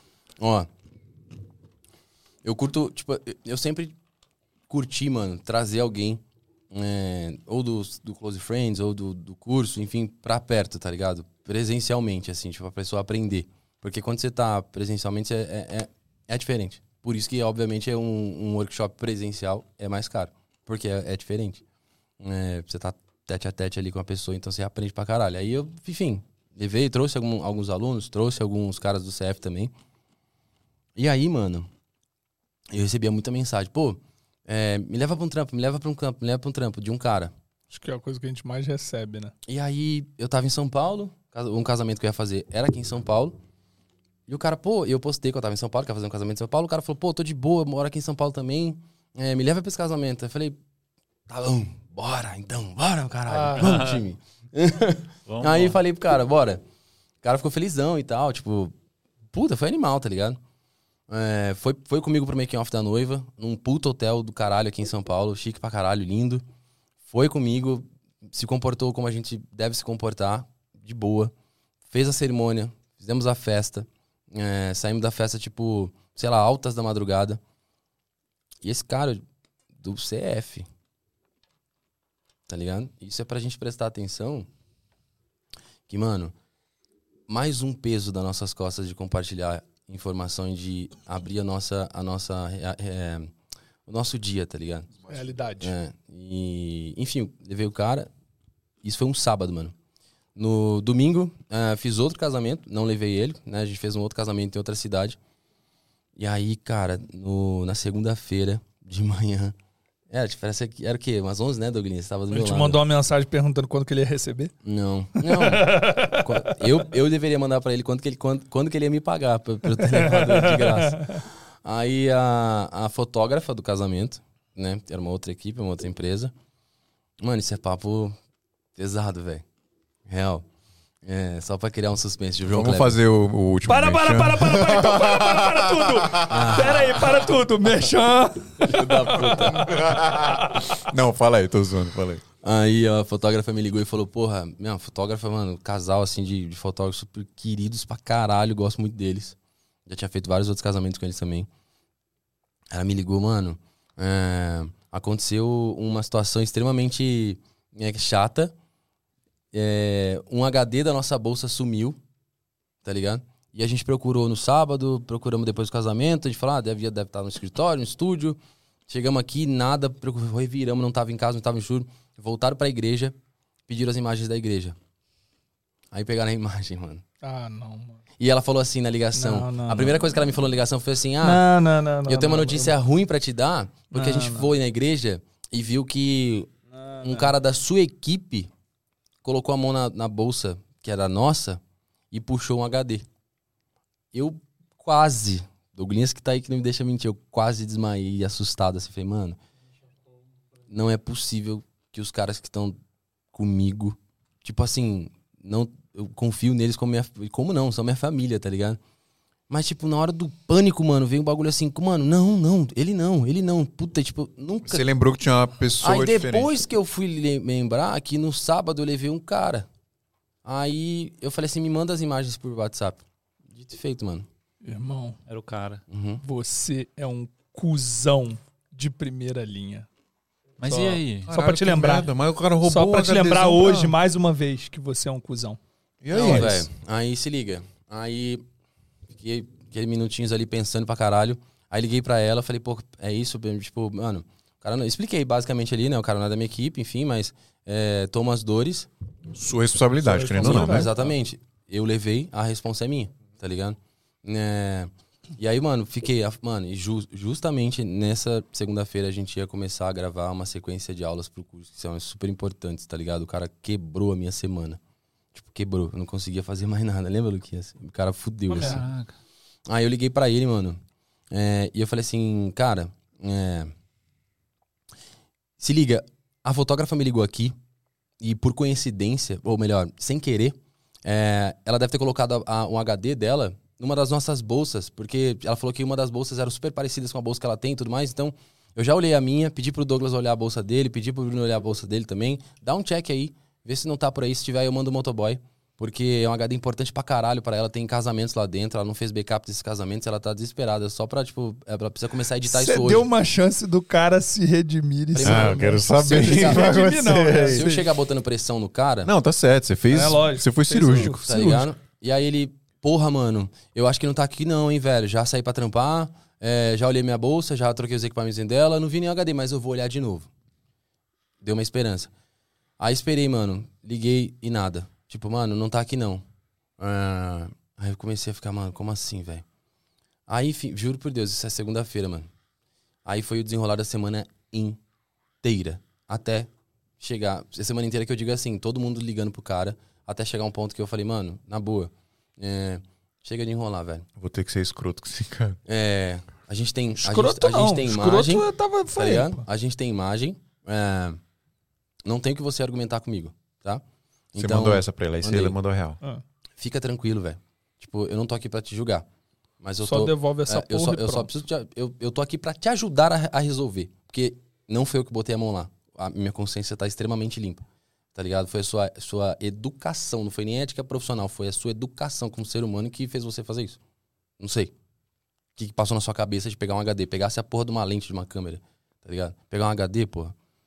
Ó. Eu curto, tipo, eu sempre curti, mano, trazer alguém, é, ou do, do Close Friends, ou do, do curso, enfim, pra perto, tá ligado? Presencialmente, assim, tipo, a pessoa aprender. Porque quando você tá presencialmente, é, é, é- é diferente. Por isso que, obviamente, é um, um workshop presencial é mais caro. Porque é, é diferente. É, você tá tete a tete ali com a pessoa, então você aprende pra caralho. Aí eu, enfim, levei, trouxe algum- alguns alunos, trouxe alguns caras do CF também. E aí, mano, eu recebia muita mensagem. Pô, é, me leva pra um trampo, me leva pra um campo, me leva pra um trampo de um cara. Acho que é a coisa que a gente mais recebe, né? E aí, eu tava em São Paulo, um casamento que eu ia fazer era aqui em São Paulo. E o cara, pô, eu postei que eu tava em São Paulo, que ia fazer um casamento em São Paulo. O cara falou, pô, tô de boa, moro aqui em São Paulo também. é, me leva pra esse casamento. Eu falei, tá bom, bora então, bora, caralho. Ah. Vamos, time. Vamos Aí falei pro cara, bora. O cara ficou felizão e tal, tipo, puta, foi animal, tá ligado? É, foi, foi comigo pro making off da noiva, num puto hotel do caralho aqui em São Paulo, chique pra caralho, lindo. Foi comigo, se comportou como a gente deve se comportar, de boa. Fez a cerimônia, fizemos a festa. é, saímos da festa, tipo, sei lá, altas da madrugada. E esse cara do CF, tá ligado? Isso é pra gente prestar atenção que, mano, mais um peso das nossas costas de compartilhar informação de abrir a nossa, a nossa, é, o nosso dia, tá ligado? Realidade. É, e, enfim, levei o cara. Isso foi um sábado, mano. No domingo, eh, fiz outro casamento, não levei ele, né? A gente fez um outro casamento em outra cidade. E aí, cara, no- na segunda-feira de manhã, Era, tipo, parece que era o quê? Umas 11, né, Douglas? Você tava do A meu gente lado. mandou uma mensagem perguntando quando que ele ia receber. Não. Não. Eu, eu deveria mandar pra ele quanto que ele, quanto, quando que ele ia me pagar levado ele de graça. Aí a, a fotógrafa do casamento, né? Era uma outra equipe, uma outra empresa. Mano, isso é papo pesado, velho. Real. É, só pra criar um suspense. O João Vamos Kleber. fazer o, o último. Para, para, para, para, para, então para, para, para tudo! Pera aí, para tudo, puta. Não, fala aí, tô zoando, fala aí. Aí a fotógrafa me ligou e falou, porra, minha fotógrafa, mano, casal assim de, de fotógrafos super queridos pra caralho, gosto muito deles. Já tinha feito vários outros casamentos com eles também. Ela me ligou, mano. é, aconteceu uma situação extremamente é, chata. É, um HD da nossa bolsa sumiu, tá ligado? E a gente procurou no sábado, procuramos depois do casamento, a gente falou, ah, deve, deve estar no escritório, no estúdio. Chegamos aqui, nada, reviramos, não tava em casa, não tava em churro. Voltaram pra igreja, pediram as imagens da igreja. Aí pegaram a imagem, mano. Ah, não, mano. E ela falou assim na ligação. Não, não, a primeira coisa que ela me falou na ligação foi assim: Ah, não, não, não, não. eu tenho uma não, notícia ruim pra te dar, porque a Não, gente não. foi na igreja e viu que um cara da sua equipe colocou a mão na, na bolsa, que era nossa, e puxou um HD. Eu quase, Douglas que tá aí que não me deixa mentir, eu quase desmaiei assustado assim, falei, mano, não é possível que os caras que estão comigo, tipo assim, não, eu confio neles como minha, como não, são minha família, tá ligado? Mas, tipo, na hora do pânico, mano, veio um bagulho assim, mano, não, não, ele não, ele não. Puta, tipo, nunca. Você lembrou que tinha uma pessoa Aí diferente. depois que eu fui le- lembrar que no sábado eu levei um cara. Aí eu falei assim, me manda as imagens por WhatsApp. Dito e feito, mano. Irmão, Era o cara. Uhum. você é um cuzão de primeira linha. Mas Só- e aí? Só pra te lembrar. merda, mas o cara roubou Só pra te lembrar hoje, pra- mais uma vez, que você é um cuzão. E aí? Velho. Aí se liga. Aí fiquei aqueles minutinhos ali pensando pra caralho. Aí liguei pra ela, falei, pô, é isso, tipo, mano. O cara não... Expliquei basicamente ali, né? O cara não é da minha equipe, enfim, mas é, toma as dores. Sua responsabilidade, Sua querendo ou não, né? Exatamente. Eu levei, a responsa é minha, tá ligado? É, E aí, mano, fiquei. Mano, e ju- justamente nessa segunda-feira a gente ia começar a gravar uma sequência de aulas pro curso, que são super importantes, tá ligado? O cara quebrou a minha semana. Tipo, quebrou. Eu não conseguia fazer mais nada. Lembra, Luquinhas? O cara fudeu, assim. Caraca. Aí eu liguei pra ele, mano. é, e eu falei assim, cara, é, se liga, a fotógrafa me ligou aqui e por coincidência, ou melhor, sem querer, é, ela deve ter colocado a- a- um HD dela numa das nossas bolsas, porque ela falou que uma das bolsas era super parecida com a bolsa que ela tem e tudo mais, então eu já olhei a minha, pedi pro Douglas olhar a bolsa dele, pedi pro Bruno olhar a bolsa dele também, dá um check aí, vê se não tá por aí, se tiver eu mando o motoboy. Porque é um HD importante pra caralho pra ela. Tem casamentos lá dentro. Ela não fez backup desses casamentos. Ela tá desesperada. Só pra, tipo, ela precisa começar a editar Você isso hoje. deu uma chance do cara se redimir. e se- Ah, eu quero saber o que chegar- vai redimir, não, né? Se eu chegar botando pressão no cara, Não, tá certo. Você fez. É, lógico. Você foi Fez cirúrgico. tá ligado? E aí ele, porra, mano, eu acho que não tá aqui não, hein, velho. Já saí pra trampar, é, já olhei minha bolsa, já troquei os equipamentos dela, não vi nenhum HD, mas eu vou olhar de novo. Deu uma esperança. Aí esperei, mano. Liguei e nada. Tipo, mano, não tá aqui não. Ah, aí eu comecei a ficar, mano, como assim, velho? Aí, enfim, juro por Deus, isso é segunda-feira, mano. Aí foi o desenrolar da semana inteira. Até chegar. A semana inteira que eu digo assim, todo mundo ligando pro cara. Até chegar um ponto que eu falei, mano, na boa. é, chega de enrolar, velho. Vou ter que ser escroto com esse cara. É, a gente tem. Escroto a gente, a gente não. tem Escroto imagem. eu tava... Tá. A gente tem imagem. é, não tem o que você argumentar comigo, tá? Você mandou essa pra ela, aí você mandei. mandou a real. Fica tranquilo, velho. Tipo, eu não tô aqui pra te julgar. Mas eu Só tô. devolve essa é, porra eu só, e eu só preciso. te- eu, eu tô aqui pra te ajudar a, a resolver. Porque não foi eu que botei a mão lá. A minha consciência tá extremamente limpa. Tá ligado? Foi a sua, sua educação. Não foi nem ética profissional. Foi a sua educação como ser humano que fez você fazer isso. Não sei. O que, que passou na sua cabeça de pegar um HD? Pegasse a porra de uma lente de uma câmera. Tá ligado? Pegar um HD, porra.